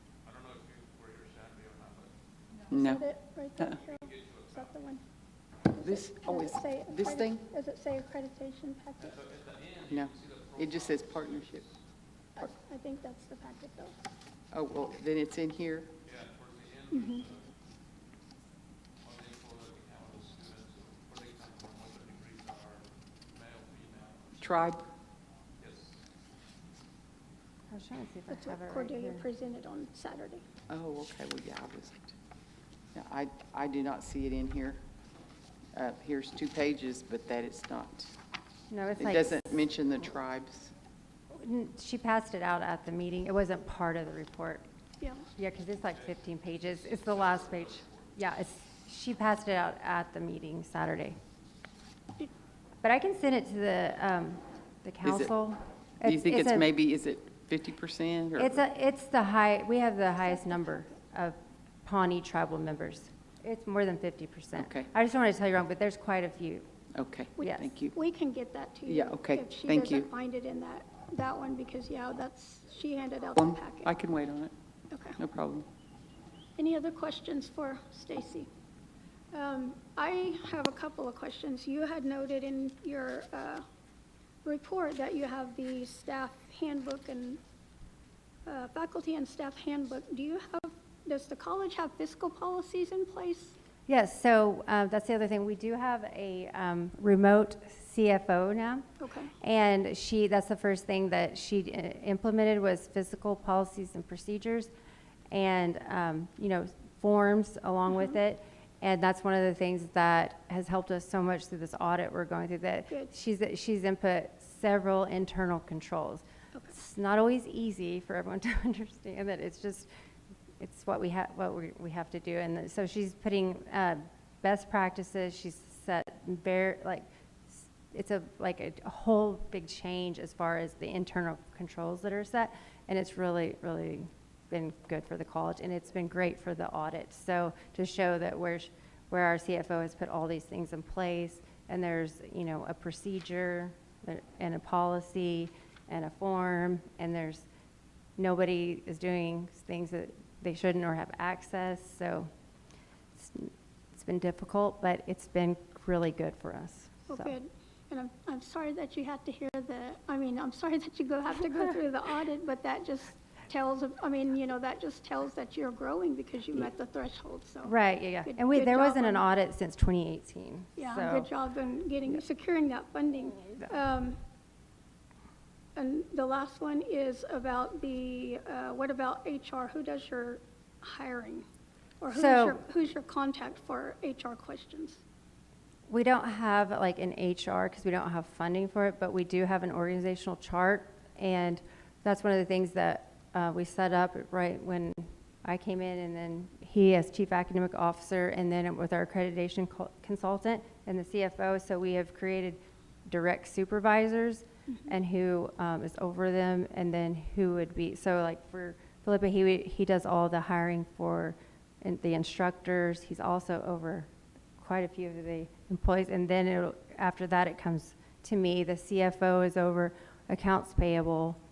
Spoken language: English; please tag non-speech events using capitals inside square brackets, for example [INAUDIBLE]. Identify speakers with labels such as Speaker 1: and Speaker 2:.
Speaker 1: there. I don't know if you were here Saturday or not, but
Speaker 2: Is
Speaker 3: No.
Speaker 2: that it, right there,
Speaker 3: Uh-uh.
Speaker 2: Cheryl? Is that the one?
Speaker 3: This, oh,
Speaker 2: Does
Speaker 3: is
Speaker 2: it say
Speaker 3: this
Speaker 2: accredi-
Speaker 3: thing?
Speaker 2: Does it say accreditation packet?
Speaker 3: No. It just says partnership.
Speaker 2: I I think that's the packet, though.
Speaker 3: Oh, well, then it's in here.
Speaker 1: yeah, towards the end,
Speaker 4: Mm-hmm.
Speaker 1: there's a- are they for the account of students, where they come from, what their degrees are, male, female,
Speaker 3: Tribe,
Speaker 1: yes.
Speaker 4: I was trying to see if
Speaker 2: That's
Speaker 4: I have it
Speaker 2: what
Speaker 4: right
Speaker 2: Cordelia
Speaker 4: here.
Speaker 2: presented on Saturday.
Speaker 3: oh, okay, well, yeah, I was, no, I, I do not see it in here. Uh, here's two pages, but that it's not,
Speaker 4: No, it's
Speaker 3: it
Speaker 4: like,
Speaker 3: doesn't mention the tribes.
Speaker 4: n- she passed it out at the meeting. It wasn't part of the report.
Speaker 2: Yeah.
Speaker 4: Yeah, because it's like 15 pages. It's the last page. Yeah, it's, she passed it out at the meeting Saturday. But I can send it to the, um, the council.
Speaker 3: Do you think it's
Speaker 4: a-
Speaker 3: maybe, is it fifty percent or?
Speaker 4: It's a, it's the high, we have the highest number of Pawnee tribal members. It's more than 50%.
Speaker 3: Okay.
Speaker 4: I just want to tell you wrong, but there's quite a few.
Speaker 3: Okay,
Speaker 4: Yes.
Speaker 3: thank you.
Speaker 2: We can get that to you.
Speaker 3: Yeah, okay,
Speaker 2: If
Speaker 3: thank
Speaker 2: she
Speaker 3: you.
Speaker 2: doesn't find it in that, that one, because, yeah, that's, she handed out the
Speaker 3: Um, I
Speaker 2: packet.
Speaker 3: can wait on it,
Speaker 2: Okay.
Speaker 3: no problem.
Speaker 2: Any other questions for Stacy? Um, I have a couple of questions. You had noted in your uh, report that you have the staff handbook and uh, faculty and staff handbook. Do you have, does the college have fiscal policies in place?
Speaker 4: Yes, so uh, that's the other thing. We do have a um, remote CFO now.
Speaker 2: Okay.
Speaker 4: And she, that's the first thing that she uh, implemented was physical policies and procedures and, um, you know, forms along
Speaker 2: Mm-hmm.
Speaker 4: with it. And that's one of the things that has helped us so much through this audit we're going through that
Speaker 2: Good.
Speaker 4: she's, she's input several internal controls.
Speaker 2: Okay.
Speaker 4: It's not always easy for everyone [LAUGHS] to understand that it's just, it's what we have, what we, we have to do. And so she's putting, uh, best practices, she's set bare, like, s- it's a, like a a whole big change as far as the internal controls that are set. And it's really, really been good for the college and it's been great for the audit. So to show that where, sh- where our CFO has put all these things in place and there's, you know, a procedure uh, and a policy and a form and there's, nobody is doing things that they shouldn't or have access. So it's, it's been difficult, but it's been really good for us.
Speaker 2: Well,
Speaker 4: so.
Speaker 2: good. And I'm, I'm sorry that you had to hear the, I mean, I'm sorry that you go, have to go through the audit, but that just tells, I mean, you know, that just tells that you're growing because you met the threshold, so.
Speaker 4: Right, yeah, yeah.
Speaker 2: Good-
Speaker 4: And we,
Speaker 2: good
Speaker 4: there
Speaker 2: job
Speaker 4: wasn't an
Speaker 2: on-
Speaker 4: audit since 2018.
Speaker 2: Yeah,
Speaker 4: so-
Speaker 2: good job in getting, securing that funding. Um, And the last one is about the, uh, what about HR? Who does your hiring? Or who's
Speaker 4: So-
Speaker 2: your, who's your contact for HR questions?
Speaker 4: We don't have like an HR because we don't have funding for it, but we do have an organizational chart. And that's one of the things that uh, we set up right when I came in and then he as chief academic officer and then with our accreditation co- consultant and the CFO. So we have created direct supervisors and who um, is over them and then who would be, so like for Philippa, he, would- he does all the hiring for in- the instructors. He's also over quite a few of the employees, and then it'll, after that, it comes to me. The CFO is over accounts payable,